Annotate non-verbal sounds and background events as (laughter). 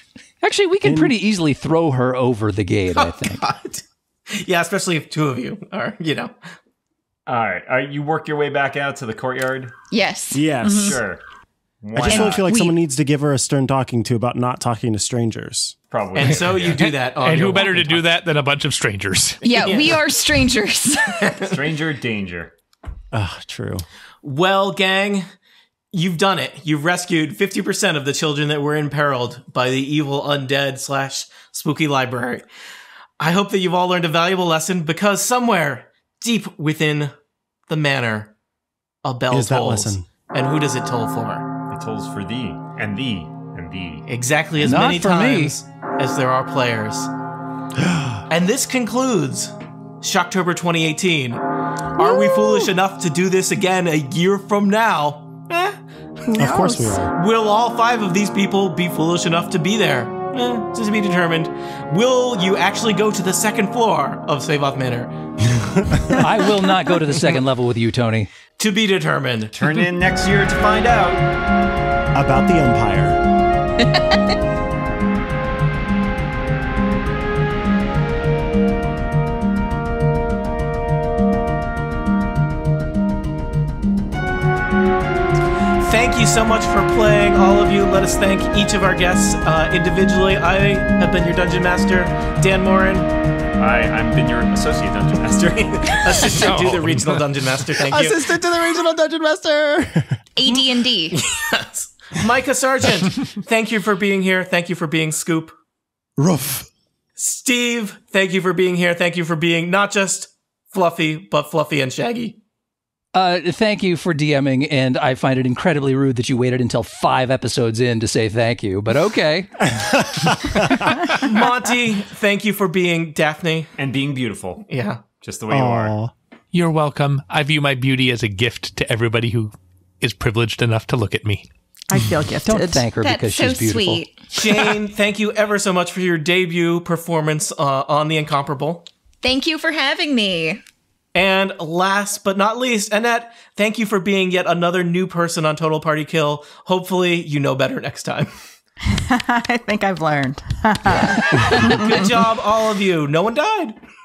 Actually, we can pretty easily throw her over the gate. (laughs) I think. God. Yeah, especially if two of you are, you know. All right. All right. You work your way back out to the courtyard. Yes. Yes. Sure. Why I just not? really feel like We- someone needs to give her a stern talking to about not talking to strangers. probably. And so you do that. On and your who better walk to and do that than a bunch of strangers? Yeah, we are strangers. (laughs) stranger danger. Ah, true. Well, gang, you've done it. You've rescued 50% of the children that were imperiled by the evil undead slash spooky library. I hope that you've all learned a valuable lesson because somewhere deep within the manor, a bell Is that tolls. lesson? And who does it toll for? It tolls for thee and thee and thee. Exactly as Not many for me. times as there are (gasps) players. and this concludes Shocktober 2018. Are we foolish enough to do this again a year from now? Eh, Of course we are. Will all five of these people be foolish enough to be there? Eh, just to be determined. Will you actually go to the second floor of Savoth Manor? I will not go to the second level with you, Tony. To be determined. Turn in next year to find out. About the Empire. Thank you so much for playing, all of you. Let us thank each of our guests uh, individually. I have been your Dungeon Master, Dan Morin, I, I've been your associate dungeon master. (laughs) assistant to No. the regional Dungeon Master. Thank you. Assistant to the regional dungeon master. AD&D. Micah Sargent, thank you for being here. Thank you for being Scoop. Roof. Steve, thank you for being here. Thank you for being not just fluffy, but fluffy and shaggy. Uh, thank you for DMing, and I find it incredibly rude that you waited until five episodes in to say thank you. But okay, Monty, thank you for being Daphne. and being beautiful, Yeah. just the way you are. Aw. You're welcome. I view my beauty as a gift to everybody who is privileged enough to look at me. I feel gifted. don't thank her That's because so she's beautiful. sweet. Jane, thank you ever so much for your debut performance uh, on The Incomparable. Thank you for having me. And last but not least, Annette, thank you for being yet another new person on Total Party Kill. Hopefully, you know better next time. (laughs) (laughs) I think I've learned. Good job, all of you. No one died.